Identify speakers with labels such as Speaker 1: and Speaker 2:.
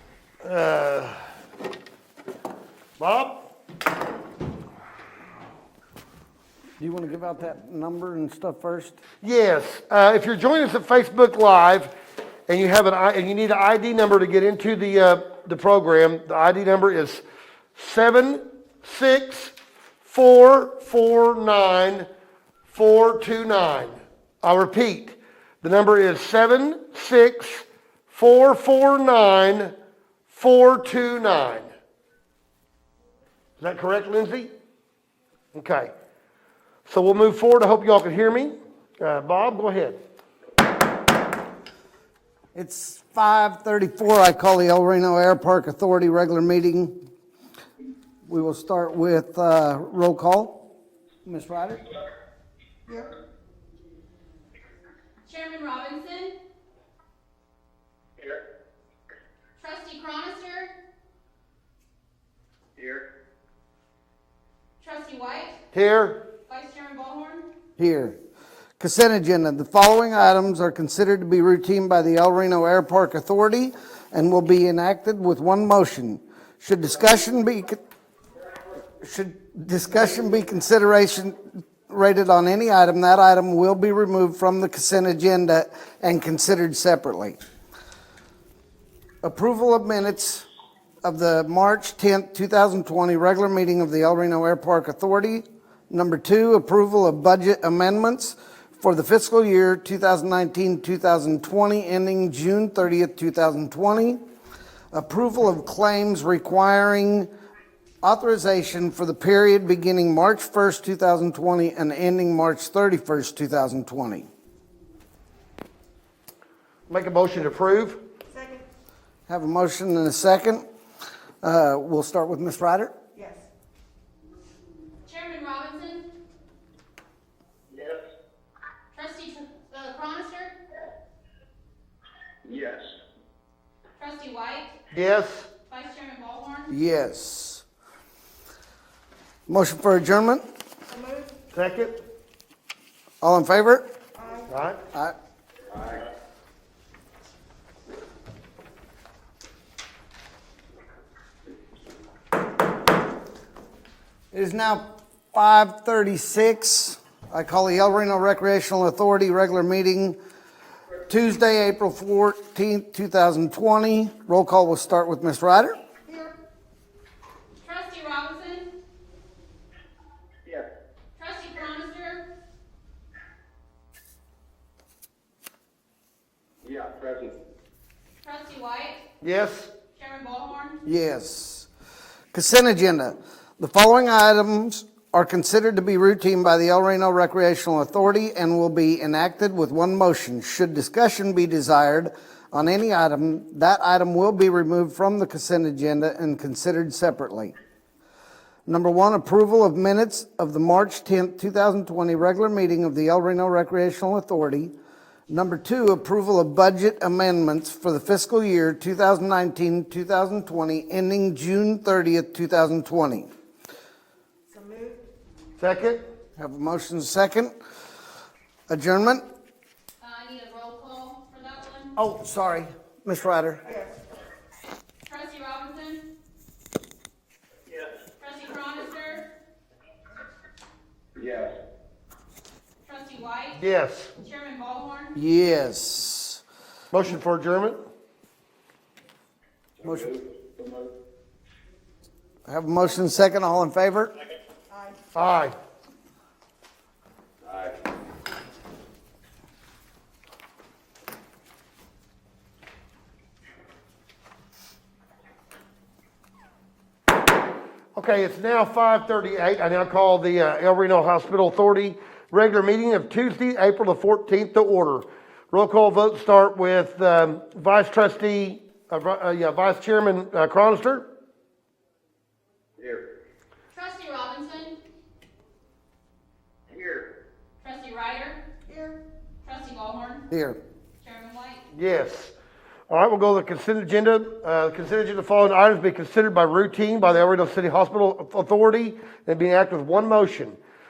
Speaker 1: Uh, Bob?
Speaker 2: Do you want to give out that number and stuff first?
Speaker 1: Yes, uh, if you're joining us at Facebook Live and you have an, I- and you need an ID number to get into the, uh, the program, the ID number is seven six four four nine four two nine. I'll repeat, the number is seven six four four nine four two nine. Is that correct, Lindsay? Okay. So we'll move forward. I hope y'all can hear me. Uh, Bob, go ahead.
Speaker 2: It's 5:34. I call the El Reno Air Park Authority regular meeting. We will start with uh, roll call. Ms. Ryder?
Speaker 3: Chairman Robinson?
Speaker 4: Here.
Speaker 3: Trustee Cronister?
Speaker 4: Here.
Speaker 3: Trustee White?
Speaker 1: Here,
Speaker 3: Vice Chairman Ballhorn?
Speaker 2: Here. Consent agenda. The following items are considered to be routine by the El Reno Air Park Authority and will be enacted with one motion. Should discussion be, con- should discussion be consideration rated on any item, that item will be removed from the consent agenda and considered separately. Approval of minutes of the March 10th, 2020 regular meeting of the El Reno Air Park Authority. Number two, approval of budget amendments for the fiscal year 2019-2020 ending June 30th, 2020. Approval of claims requiring authorization for the period beginning March 1st, 2020 and ending March 31st, 2020.
Speaker 1: make a motion to approve.
Speaker 5: Second,
Speaker 2: Have a motion and a second. Uh, We'll start with Ms. Ryder.
Speaker 5: yes.
Speaker 3: Chairman Robinson?
Speaker 4: Yes.
Speaker 3: Trustee Tr- uh, Cronister?
Speaker 4: Yes.
Speaker 3: Trustee White?
Speaker 1: Yes,
Speaker 3: Vice Chairman Ballhorn?
Speaker 2: Yes. Motion for adjournment.
Speaker 5: So moved,
Speaker 1: second.
Speaker 2: All in favor?
Speaker 5: aye.
Speaker 1: All right.
Speaker 2: Aye. It is now 5:36. I call the El Reno Recreational Authority regular meeting Tuesday, April 14th, 2020. Roll call will start with Ms. Ryder.
Speaker 5: Here,
Speaker 3: Trustee Robinson?
Speaker 4: Yes.
Speaker 3: Trustee Cronister?
Speaker 4: Yeah, present.
Speaker 3: Trustee White?
Speaker 1: Yes,
Speaker 3: Chairman Ballhorn?
Speaker 2: Yes. Consent agenda. The following items are considered to be routine by the El Reno Recreational Authority and will be enacted with one motion. Should discussion be desired on any item, that item will be removed from the consent agenda and considered separately. Number one, approval of minutes of the March 10th, 2020 regular meeting of the El Reno Recreational Authority. Number two, approval of budget amendments for the fiscal year 2019-2020 ending June 30th, 2020.
Speaker 5: so moved,
Speaker 1: second.
Speaker 2: Have a motion second. Adjournment?
Speaker 3: Uh, I need a roll call for that one.
Speaker 2: Oh, sorry, Ms. Ryder.
Speaker 5: yes.
Speaker 3: Trustee Robinson?
Speaker 4: Yes.
Speaker 3: Trustee Cronister?
Speaker 4: Yes.
Speaker 3: Trustee White?
Speaker 1: Yes.
Speaker 3: Chairman Ballhorn?
Speaker 2: Yes.
Speaker 1: Motion for adjournment.
Speaker 2: Motion.
Speaker 4: Move. So moved.
Speaker 2: Have a motion second, all in favor?
Speaker 1: Aye.
Speaker 4: Aye.
Speaker 1: Okay, it's now 5:38. I now call the uh, El Reno Hospital Authority regular meeting of Tuesday, April the 14th to order. Roll call votes start with um, Vice Trustee, uh, Vi- uh, yeah, Vice Chairman uh, Cronister.
Speaker 4: Here.
Speaker 3: Trustee Robinson?
Speaker 4: Here.
Speaker 3: Trustee Ryder?
Speaker 5: Here,
Speaker 3: Trustee Ballhorn?
Speaker 2: Here.
Speaker 3: Chairman White?
Speaker 1: Yes. All right, we'll go to the consent agenda. Uh, Consent agenda, the following items be considered by routine by the El Reno City Hospital Authority and be acted with one motion.